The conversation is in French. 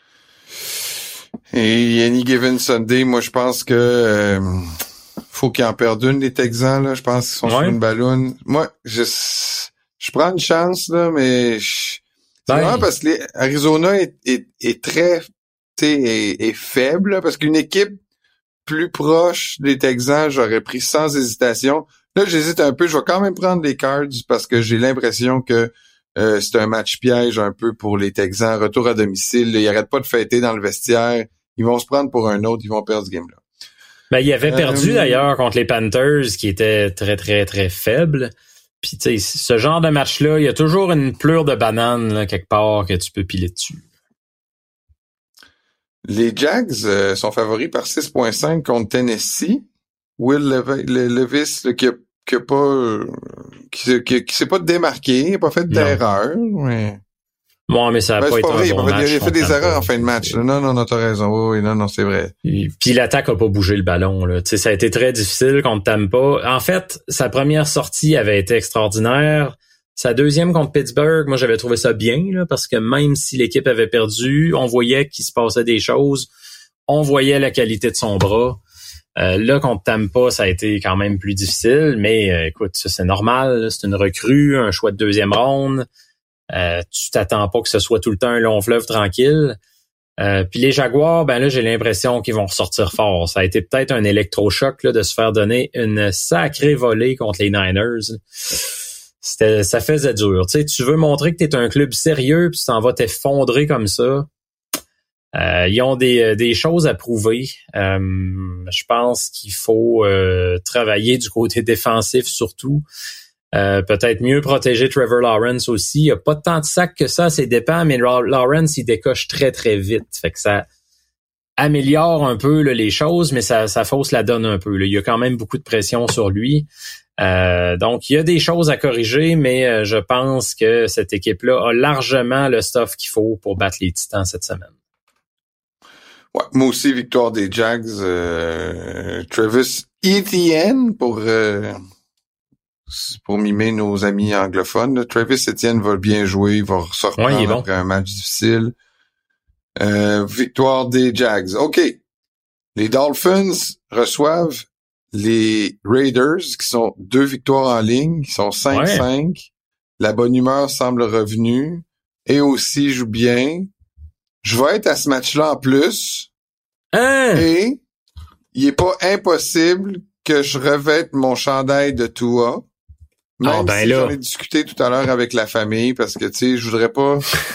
Et Any Given Sunday, moi je pense que euh, faut qu'ils en perdent une les Texans là. Je pense qu'ils sont sur une ballonne. Moi, je je prends une chance, là, mais c'est ben, vraiment parce que Arizona est, est, est très est, est, faible, parce qu'une équipe plus proche des Texans, j'aurais pris sans hésitation. Là, j'hésite un peu. Je vais quand même prendre les Cards parce que j'ai l'impression que euh, c'est un match piège un peu pour les Texans. Retour à domicile. Ils arrêtent pas de fêter dans le vestiaire. Ils vont se prendre pour un autre. Ils vont perdre ce game-là. Ben, il avait perdu euh, d'ailleurs contre les Panthers qui étaient très, très, très faibles. Puis, tu sais, ce genre de match-là, il y a toujours une pleure de banane là, quelque part que tu peux piler dessus. Les Jags euh, sont favoris par 6.5 contre Tennessee. Will Levis, qui a, qui a pas, euh, qui, qui, s'est pas démarqué, n'a pas fait d'erreur. Mais... Bon, mais ça a ben, pas été un bon match. Il a fait des erreurs en fin de match. Non, non, non, t'as raison. Oui, oui, non, non, c'est vrai. Puis l'attaque a pas bougé le ballon. Là. sais, ça a été très difficile contre Tampa. En fait, sa première sortie avait été extraordinaire. Sa deuxième contre Pittsburgh, moi j'avais trouvé ça bien là, parce que même si l'équipe avait perdu, on voyait qu'il se passait des choses. On voyait la qualité de son bras. Euh, là, contre Tampa, ça a été quand même plus difficile, mais euh, écoute, ça c'est normal. C'est une recrue, un choix de deuxième ronde. Euh, tu t'attends pas que ce soit tout le temps un long fleuve tranquille. Euh, puis les Jaguars, ben là, j'ai l'impression qu'ils vont ressortir fort. Ça a été peut-être un électrochoc là, de se faire donner une sacrée volée contre les Niners. Ça faisait dur. Tu tu veux montrer que tu es un club sérieux, puis tu t'en vas t'effondrer comme ça. Euh, ils ont des, des, choses à prouver. je pense qu'il faut travailler du côté défensif surtout. Euh, peut-être mieux protéger Trevor Lawrence aussi. Il n'y a pas tant de sacs que ça, c'est dépend, mais Lawrence, il décoche très, très vite. Fait que ça améliore un peu les choses, mais ça, ça fausse la donne un peu. Il y a quand même beaucoup de pression sur lui. Euh, donc, il y a des choses à corriger, mais euh, je pense que cette équipe-là a largement le stuff qu'il faut pour battre les Titans cette semaine. Ouais, moi aussi, victoire des Jags. Travis Etienne pour pour mimer nos amis anglophones. Travis Etienne va bien jouer, il va reprendre après un match difficile. Euh, victoire des Jags. OK. Les Dolphins reçoivent les Raiders, qui sont deux victoires en ligne, qui sont 5-5. La bonne humeur semble revenue. Et aussi joue bien. Je vais être à ce match-là en plus. Hein? Et il est pas impossible que je revête mon chandail de Tua. Même ah, ben si j'en ai discuté tout à l'heure avec la famille parce que tu sais, je voudrais pas